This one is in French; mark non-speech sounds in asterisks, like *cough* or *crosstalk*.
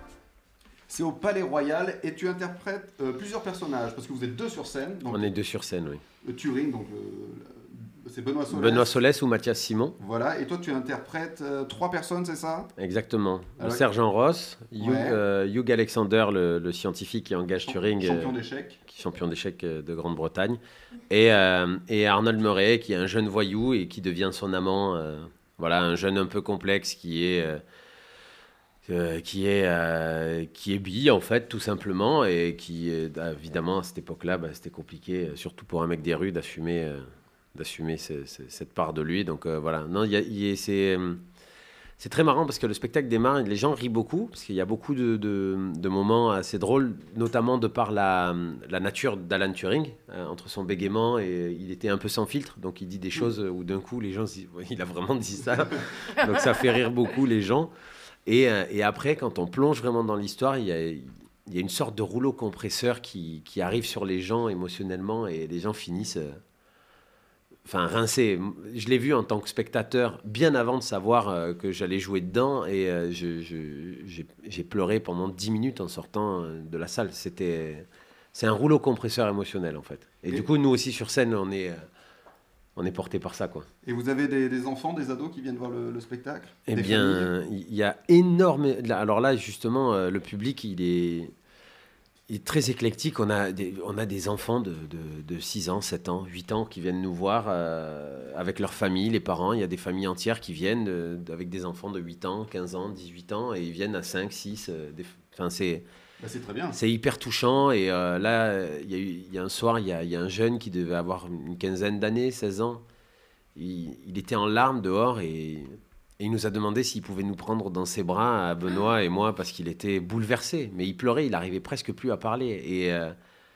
C'est au Palais Royal et tu interprètes euh, plusieurs personnages parce que vous êtes deux sur scène. Donc, On est deux sur scène, oui. euh, Turing, donc le- le- c'est Benoît Solès. Benoît Solès ou Mathias Simon Voilà, et toi tu interprètes euh, trois personnes, c'est ça Exactement. Alors, le sergent Ross, Hugh, Ah Ouais. euh, Hugh Alexander, le, le scientifique qui engage Turing, champion euh, d'échecs. qui est champion d'échecs euh, de Grande-Bretagne, et, euh, et Arnold Murray, qui est un jeune voyou et qui devient son amant. euh, voilà, un jeune un peu complexe qui est euh, euh, qui est euh, qui est bi en fait tout simplement et qui euh, évidemment à cette époque-là bah, c'était compliqué euh, surtout pour un mec des rues d'assumer euh, d'assumer ce- ce- cette part de lui donc euh, voilà non il y a- il y a- c'est euh, c'est très marrant parce que le spectacle démarre et les gens rient beaucoup parce qu'il y a beaucoup de, de- de moments assez drôles notamment de par la, la nature d'Alan Turing euh, entre son bégaiement et il était un peu sans filtre donc il dit des choses où d'un coup les gens se disent Ouais, il a vraiment dit ça *laughs* donc ça fait rire beaucoup les gens. Et, euh, et après, quand on plonge vraiment dans l'histoire, il y a, il y a une sorte de rouleau compresseur qui, qui arrive sur les gens émotionnellement et les gens finissent. euh, Enfin, rincés. Je l'ai vu en tant que spectateur bien avant de savoir euh, que j'allais jouer dedans et euh, je- je- j'ai j'ai pleuré pendant 10 minutes en sortant euh, de la salle. C'était. C'est un rouleau compresseur émotionnel en fait. Et, du coup, nous aussi sur scène, on est, euh, on est porté par ça quoi. Et vous avez des, des enfants, des ados qui viennent voir le, le spectacle Eh Des familles bien, il y a énorme. là, Alors là, justement, euh, le public, il est, il est très éclectique. On a des, on a des enfants de, de, 6 ans, 7 ans, 8 ans qui viennent nous voir euh, avec leurs familles, les parents. Il y a des familles entières qui viennent euh, avec des enfants de 8 ans, 15 ans, 18 ans, et ils viennent à 5, 6. euh, des- Enfin, c'est. Bah, c'est très bien. C'est hyper touchant. Et euh, là, euh, il y, a eu- il y a un soir, il y a, il y a un jeune qui devait avoir une quinzaine d'années, 16 ans. Il, il était en larmes dehors et, et il nous a demandé s'il pouvait nous prendre dans ses bras à Benoît et moi parce qu'il était bouleversé. Mais il pleurait, il arrivait presque plus à parler. Et, euh,